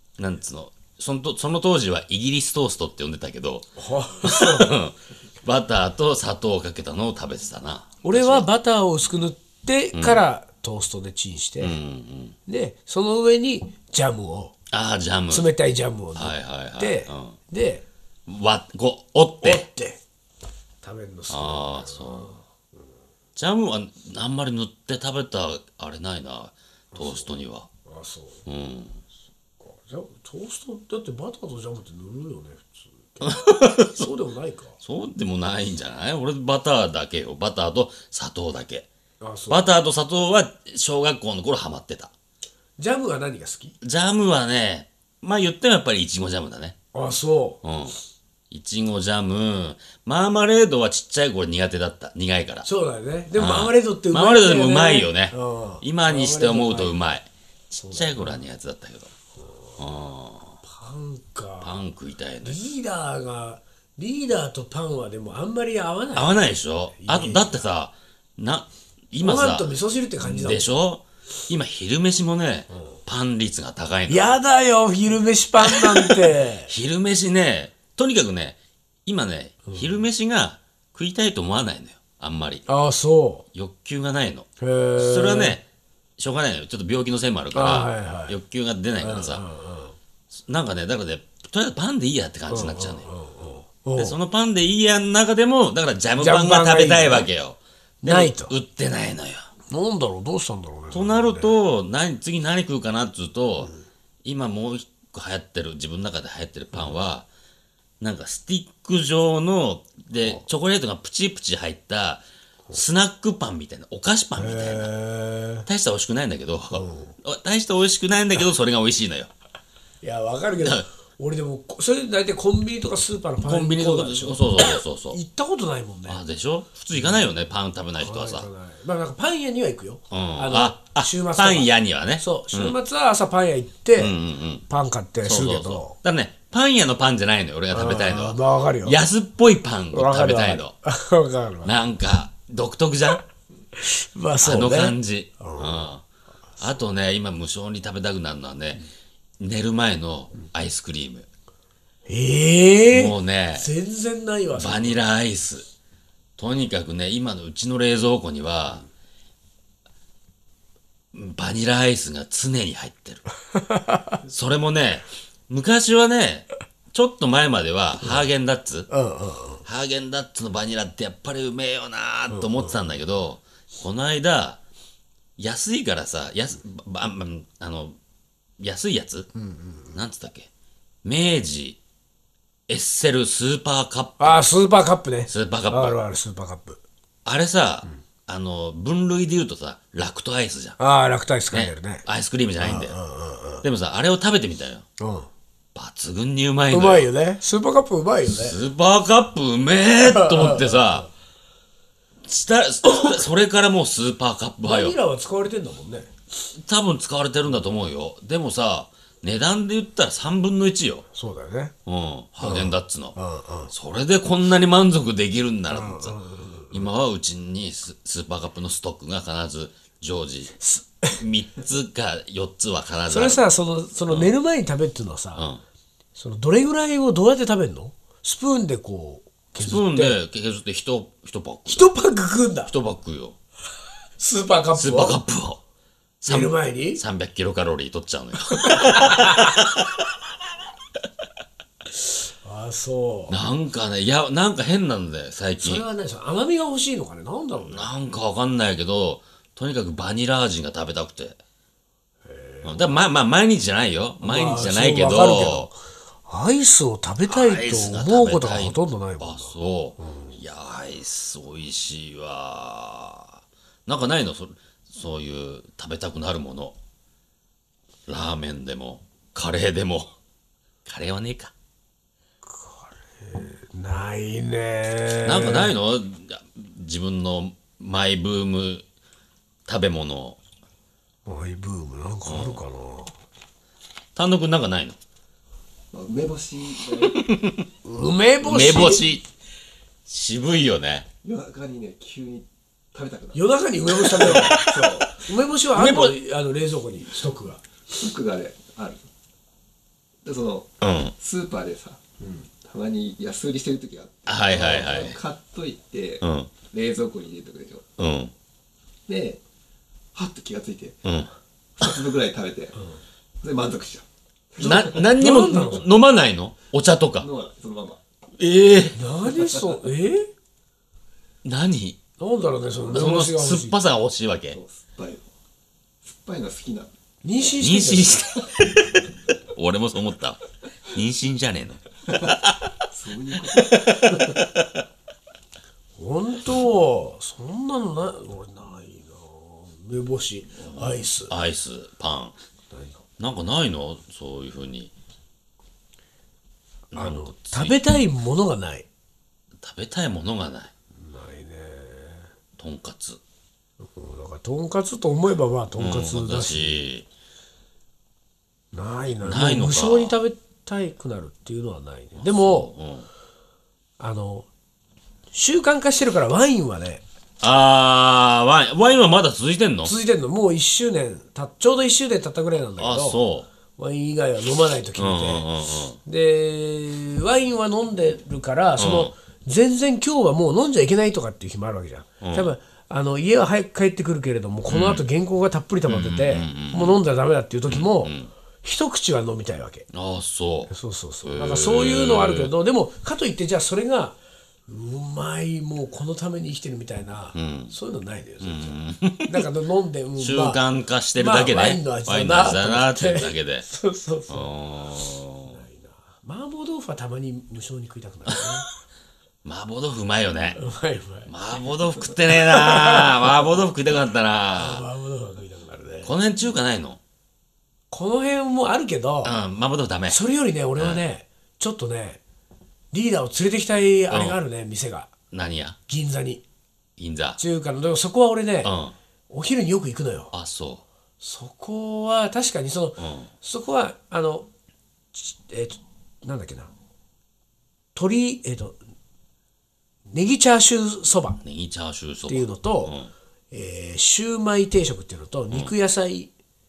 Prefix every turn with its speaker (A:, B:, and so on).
A: なんつうの。そのと、その当時はイギリストーストって呼んでたけど、
B: あ
A: バターと砂糖をかけたのを食べてたな。
B: 俺はバターを薄く塗ってからトーストでチンして、でその上にジャムを
A: ああ、ジャム。
B: 冷たいジャムを塗
A: はい
B: っ
A: はいはい。
B: て
A: うん
B: で
A: わ、こう、折っ。
B: 折ってて食べるの好き
A: ああ、そう。ジャムはあんまり塗って食べたあれないな、トーストには。
B: あそう
A: うん。
B: じゃトーストだってバターとジャムって塗るよね普 通そうでもないか
A: そうでもないんじゃない俺バターだけよ。バターと砂糖だけ。
B: あそう
A: バターと砂糖は小学校の頃ハマってた。
B: ジャムは何が好き
A: ジャムはね、まあ言ってもやっぱりいちごジャムだね。
B: あそう
A: うん。いちごジャム、マーマレードはちっちゃい頃苦手だった。苦いから。
B: そうだよねでもマーマレードってうまい
A: マーマレードでもうまいよね
B: うん。
A: 今にして思うとうまい。ちっちゃい頃は苦手だったけど。
B: パンか
A: パン食いたいね。
B: リーダーがリーダーとパンはでもあんまり合わない
A: 合わないでしょあと、だってさ、な、
B: ご
A: 今
B: 飯
A: さ
B: と、味噌汁って感じだもん
A: でしょ今昼飯もね、パン率が高いの。
B: やだよ、昼飯パンなんて
A: 。昼飯ね、とにかくね、今ね、昼飯が食いたいと思わないのよあんまり
B: ああそ
A: 欲求がないの
B: うへえ
A: それはねしょうがないのよちょっと病気のせいもあるから、
B: あーはいは
A: 欲求が出ないからさ、なんかねだからねとりあえずパンでいいやって感じになっちゃうのよ、
B: うんうん
A: でそのパンでいいやの中でもだからジャムパ
B: ジャ
A: ン
B: ムパン
A: が
B: が
A: 食
B: いい
A: べたいわけよでも
B: ないと
A: 売ってないのよ
B: なんだろうどうしたんだろうね
A: となると、何次何食うかなっつうと、今もう一個流行ってる自分の中で流行ってるパンは、なんかスティック状のでチョコレートがプチプチ入ったスナックパンみたいなお菓子パンみたい
B: へ
A: な
B: え
A: 大した美味しくないんだけど、 大した美味しくないんだけどそれが美味しいのよ
B: いやわか るけど
A: だ
B: 俺でもこそれ大体コンビニとかスーパーのパン
A: コンビニと
B: コ
A: か
B: ーナー
A: で
B: で
A: し
B: し
A: ょ
B: ょ
A: そうそうそうそうそう
B: 行ったことないもんね
A: あでしょ普通行かないよねパン食べない人はさ、うん、
B: まあなんかパン屋には行くよ、あの
A: ああ
B: 週末とか
A: パン屋にはね
B: そう週末は朝パン屋行って、パン買ってす
A: そう
B: る
A: そ
B: け
A: うそ
B: ど
A: うだからねパン屋のパンじゃないのよ俺が食べたいのは
B: あーまあわかるよ
A: 安っぽいパンを
B: わか
A: 食べ
B: るわ
A: た
B: か
A: い
B: る
A: の
B: わかるわ
A: なんか独特じゃん、
B: まあそ
A: あ
B: う
A: の
B: ね
A: 感じ、うん、あとね今無性に食べたくなるのはね、寝る前のアイスクリーム
B: ええ
A: もうね
B: 全然ないわ
A: バニラアイスとにかくね今のうちの冷蔵庫にはバニラアイスが常に 入ってるそれもね昔はねちょっと前まではハーゲンダッツ、
B: うんうん
A: ハーゲンダッツのバニラってやっぱりうめえよなーと思ってたんだけど、この間安いからさ安ばばあの安いやつ、なんつったっけ明治エッセルスーパーカップ
B: ああスーパーカップね
A: スーパーカ
B: あ
A: ップ
B: るあるスーパーカップ
A: あれさ、あの分類で言うとさラクトアイスじゃん、
B: ああ落体使え
A: ね
B: てるね
A: アイスクリームじゃないんだよ、でもさあれを食べてみたよ
B: うん
A: 抜群にうまいの
B: う
A: よ
B: まいよねスーパーカップうまいよね
A: スーパーカップうめえと思ってさ、した、したそれからもうスーパーカップ
B: バ
A: 派
B: ニ
A: よ。
B: ラは使われてんだもんね
A: 多分使われてるんだと思うよ。でもさ、値段で言ったら3分の1よ。
B: そうだよね
A: うん。ハーゲンダッツの。それでこんなに満足できるんならさ、今はうちにススーパーカップのストックが必ず常時、3つか4つは必ずある。
B: それさそのその寝る前に食べっていうのはさ、
A: ん
B: そのどれぐらいをどうやって食べるのスプーンでこう
A: ス
B: 削
A: プ
B: る
A: ーンで削って1パック。
B: 一パック食うんだ
A: 1パックよ。
B: スーパーカップを
A: スーパーカップを。
B: 寝る前に
A: 300キロカロリー取っちゃうのよ。
B: ああそう
A: なんかね、いや、なんか変なんだよ、最
B: それ
A: 近。
B: はねその甘みが欲しいのかねなんだろうね
A: なんかわかんないけど、とにかくバニラ味が食べたくて。うんだからまあまあ、毎日じゃないよ。毎日じゃないけど。
B: まあそうわかるけどアイスを食べた
A: ア
B: い
A: イ
B: と
A: スが食べた
B: 思うことがほとんどないもん
A: あ、そう。いや、アイス美味しいわ。なんかないのそそういう食べたくなるもの。ラーメンでも、カレーでも。カレーはねえか。
B: ないね
A: なんかないの自分のマイブーム食べ物。
B: マイブームなんかあるかな、
A: 丹野くんなんかないの
C: 梅干しがね
B: 梅干し
A: 梅干し。渋いよね。
C: 夜中にね 急に食べたくなる
B: 夜中に梅干し食べよ うそう梅干しはあるのあの冷蔵庫にストックが
C: ストックがねあるでその
A: うん。
C: スーパーでさ、たまに安売りしてる時があって
A: はいはいはい。
C: 買っといて、
A: うん。
C: 冷蔵庫に入れとくでしょ
A: うん。
C: ではっと気がついて
A: うん。
C: 2粒ぐらい食べて、で満足しちゃ
A: な、何にも飲まないのお茶と
C: う
A: か。
C: のはそのまま
A: ええー。
B: 何そうえ
A: 何
B: なんだろうねその梅
A: その
B: 干しが欲
A: 酸っ
B: しい
A: ぱさが欲しいわけ。
C: 酸っぱいの酸っぱいの好きなの
B: 妊娠
A: 妊娠
B: してんだよ
A: した。 俺もそう思った。妊娠じゃねえの。
C: そういうこ
B: 本当そんなのない俺ないな梅干しアイス
A: アイス、パン。なんかないのそういうふうに。
B: あの食べたいものがない
A: 食べたいものがな
B: な
A: い。
B: いね
A: とんかつ。
B: うんだからとんかつと思えばまあとんか
A: と
B: つ
A: んか
B: だ
A: つ
B: し、
A: し。
B: ないな
A: ないのか
B: 無性に食べたいくなるっていうのはないねでも
A: うん。
B: あの習慣化してるからワインはね
A: あー、ワイン、ワインはまだ続いてんの
B: 続いてるのもう1周年たちょうど1周年経ったぐらいなんだけ
A: あ、
B: ど
A: そ
B: ワイン以外は飲まないと決
A: う。うん
B: め
A: うんうんうん。
B: て、でワインは飲んでるからその全然今日はもう飲んじゃいけないとかっていう日もあるわけじゃん、多分あの家は早く帰ってくるけれどもこのあと原稿がたっぷり溜まってて、もう飲んだらダメだっていう時も、一口は飲みたいわけ
A: ああ、そう。
B: そうそうそうなんかそういうのはあるけどでもかといってじゃあそれがうまいもうこのために生きてるみたいな、そういうのないのよ全然なんか飲んで、うん、
A: 習慣化してるだけね。
B: まあワインの味だな
A: ワインの味だなっていうだけで。
B: そうそうそう
A: あー
B: 麻婆豆腐はたまに無性に食いたくなるね
A: 麻婆豆腐うまいよ ね。
B: うまいうまい
A: 麻婆豆腐食ってねえな麻婆豆腐食いたくなったな
B: 麻婆豆腐は食いたくなるね
A: この辺中華ないの
B: この辺もあるけど
A: うん、麻婆豆腐ダメ。
B: それよりね俺はねちょっとねリーダーを連れてきたいあれがあるね店が
A: 何や
B: 銀座に
A: 銀座。
B: 中華のでもそこは俺ね
A: うん。
B: お昼によく行くのよ
A: あ、そ
B: そこは確かにその、
A: うん
B: そこはあのちえっ、となんだっけな鶏えっ、とネギチャーシューそばっ
A: う。ネギチャーシューそば
B: てい。うのと、えーシューマイ定食っていうのと肉野菜